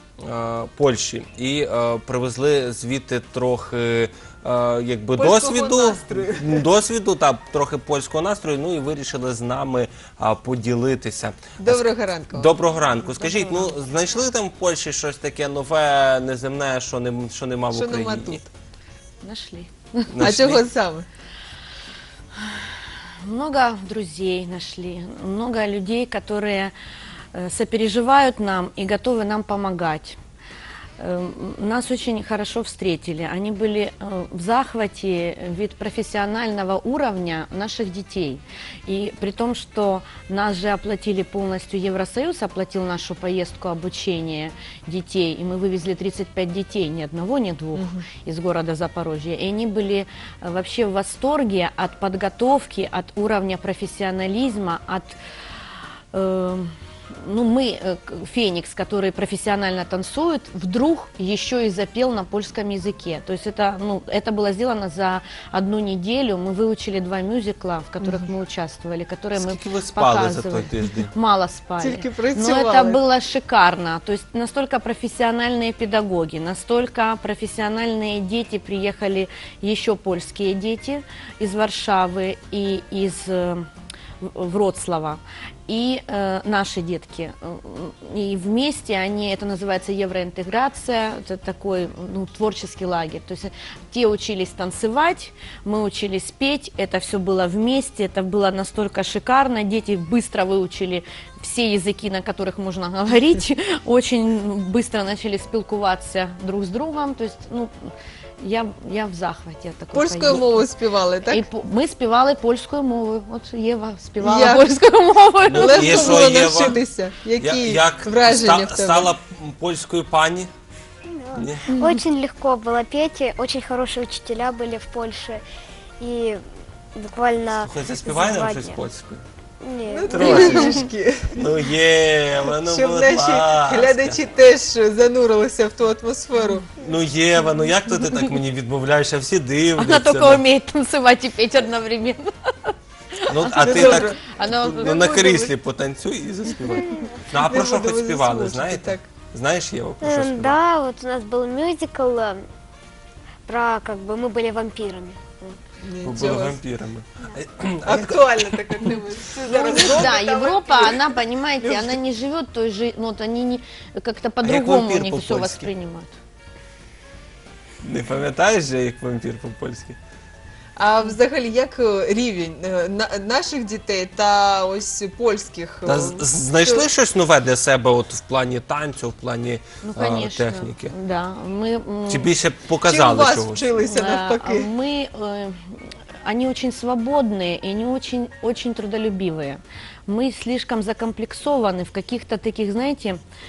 Польщі і е, привезли звідти трохи е, якби Польського досвіду настрою. Ну, досвіду та трохи польського настрою. Ну і вирішили з нами а, поділитися. Доброго ранку. Доброго ранку. Скажіть, Доброго ну знайшли там в Польщі щось таке нове, неземне, що не що нема в Україні? нема тут? Нашли. А чого саме? Много друзей нашли, много людей, которые э, сопереживают нам и готовы нам помогать. Э, Нас очень хорошо встретили. Они были э, в захвате вид профессионального уровня наших детей. И при том, что нас же оплатили полностью Евросоюз, оплатил нашу поездку обучения детей, и мы вывезли 35 детей, ни одного, ни двух, из города Запорожья. И они были э, вообще в восторге от подготовки, от уровня профессионализма, от э, ну, мы, э, Феникс, который профессионально танцует, вдруг еще и запел на польском языке. То есть это, ну, это было сделано за одну неделю. Мы выучили два мюзикла, в которых мы участвовали, которые Скільки мы ви спали за показывали. той тиждень? Мало спали. Тільки Но это было шикарно. То есть настолько профессиональные педагоги, настолько профессиональные дети приехали, еще польские дети из Варшавы и из э, Вроцлава и э, наши детки. Э, и вместе они, это называется евроинтеграция, это такой ну, творческий лагерь. То есть э, те учились танцевать, мы учились петь, это все было вместе, это было настолько шикарно. Дети быстро выучили все языки, на которых можно говорить, очень быстро начали спилкуваться друг с другом. То есть, ну, я, я в захвате захваті такої Польською мову спевали так? І, ми співали польською мовою. От Єва співала Я. польською мовою. Ну, Легко було навчитися. Які як враження ста- в тебе? стала польською пані? Ні? Очень легко было петь, и очень хорошие учителя были в Польше. И буквально... Слухай, заспівай за нам щось дня. польською. Нет. Ну, Трошечки. трошечки. Ну Єва, ну Щоб будь наші ласка. глядачі теж занурилися в ту атмосферу. Ну Єва, ну як то ти так мені відмовляєш, а всі дивляться. Она только ну. умеет танцевать и петь одновременно. Ну, а ти так а, ну, ну на кріслі потанцюй і заспівай. Ну, а про що хоч співали, знаєте? Знаєш, Єва, про що співали? Да, вот у нас был мюзикл про как бы мы были вампирами. Вы були вампірами. А, а Актуально так, як ти ну, зараз ну, Да, Европа, она, понимаете, она не живет той же, ну вот они не как-то по-другому у них все по-польски? воспринимают. Не пам'ятаєш, же, як вампір по-польськи? А взагалі, як е, рівень е, на- наших дітей та ось польських Та е, з- знайшли щось нове для себе, от в плані танцю, в плані Ну, техніки? Да. Мы, Чи більше Чи у показали вас чогось? вчилися навпаки? Мы, э, они очень свободные и не очень, очень Ми слишком закомплексовані в каких-то таких, знаєте.